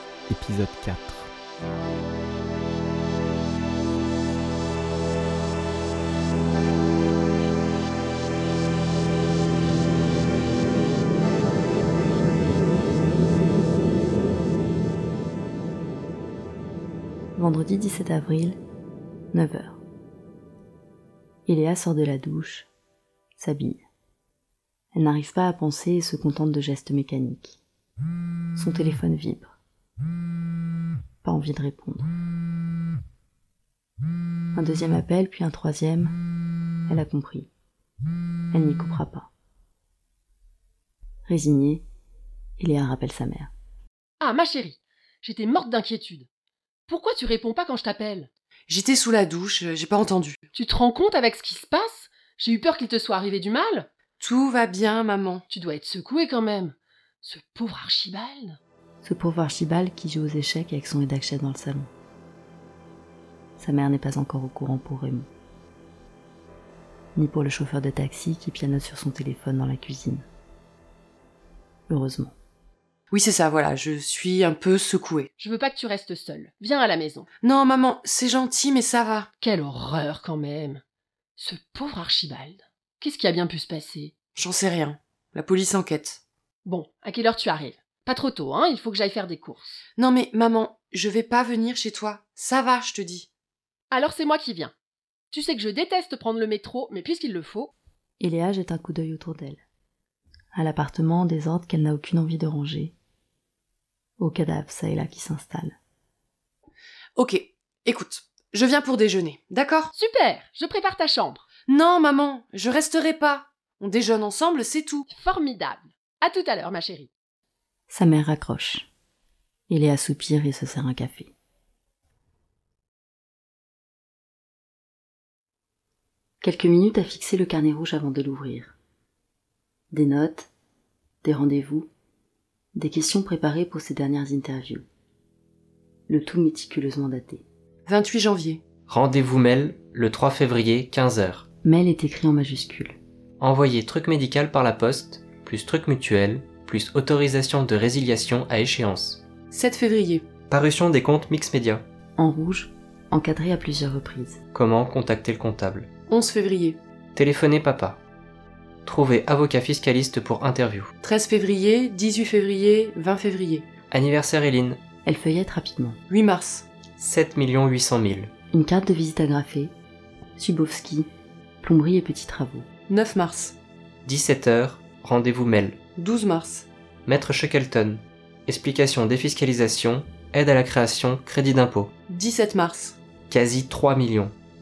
épisode 4. Vendredi 17 avril, 9h. Iléa sort de la douche, s'habille. Elle n'arrive pas à penser et se contente de gestes mécaniques. Son téléphone vibre. Pas envie de répondre. Un deuxième appel, puis un troisième. Elle a compris. Elle n'y coupera pas. Résignée, Iléa rappelle sa mère. Ah, ma chérie, j'étais morte d'inquiétude. Pourquoi tu réponds pas quand je t'appelle J'étais sous la douche, euh, j'ai pas entendu. Tu te rends compte avec ce qui se passe J'ai eu peur qu'il te soit arrivé du mal. Tout va bien, maman. Tu dois être secouée quand même. Ce pauvre Archibald. Ce pauvre Archibald qui joue aux échecs avec son rédacteur dans le salon. Sa mère n'est pas encore au courant pour Raymond. Ni pour le chauffeur de taxi qui pianote sur son téléphone dans la cuisine. Heureusement. Oui, c'est ça, voilà, je suis un peu secouée. Je veux pas que tu restes seule. Viens à la maison. Non, maman, c'est gentil, mais ça va. Quelle horreur quand même. Ce pauvre Archibald. Qu'est-ce qui a bien pu se passer J'en sais rien. La police enquête. Bon, à quelle heure tu arrives Pas trop tôt, hein, il faut que j'aille faire des courses. Non, mais maman, je vais pas venir chez toi. Ça va, je te dis. Alors c'est moi qui viens. Tu sais que je déteste prendre le métro, mais puisqu'il le faut, Eléa jette un coup d'œil autour d'elle. À l'appartement, des ordres qu'elle n'a aucune envie de ranger. Au cadavre, ça et là, qui s'installe. Ok, écoute, je viens pour déjeuner, d'accord super, je prépare ta chambre. Non, maman, je resterai pas. On déjeune ensemble, c'est tout. Formidable. À tout à l'heure, ma chérie. Sa mère raccroche. Eléa soupire et se sert un café. Quelques minutes à fixer le carnet rouge avant de l'ouvrir. Des notes, des rendez-vous, des questions préparées pour ses dernières interviews. Le tout méticuleusement daté. 28 janvier. Rendez-vous mail le 3 février 15h. Mail est écrit en majuscule. Envoyez truc médical par la poste, plus truc mutuel, plus autorisation de résiliation à échéance. 7 février. Parution des comptes Mixmedia. En rouge, encadré à plusieurs reprises. Comment contacter le comptable 11 février. Téléphonez papa. Trouvez avocat fiscaliste pour interview. 13 février, 18 février, 20 février. Anniversaire Eline, Elle feuillette rapidement. 8 mars. 7 800 000. Une carte de visite agrafée, Subowski, plomberie et petits travaux. 9 mars. 17h, rendez-vous mail. 12 mars. Maître Shackleton. Explication défiscalisation, aide à la création, crédit d'impôt. 17 mars. Quasi 3 millions.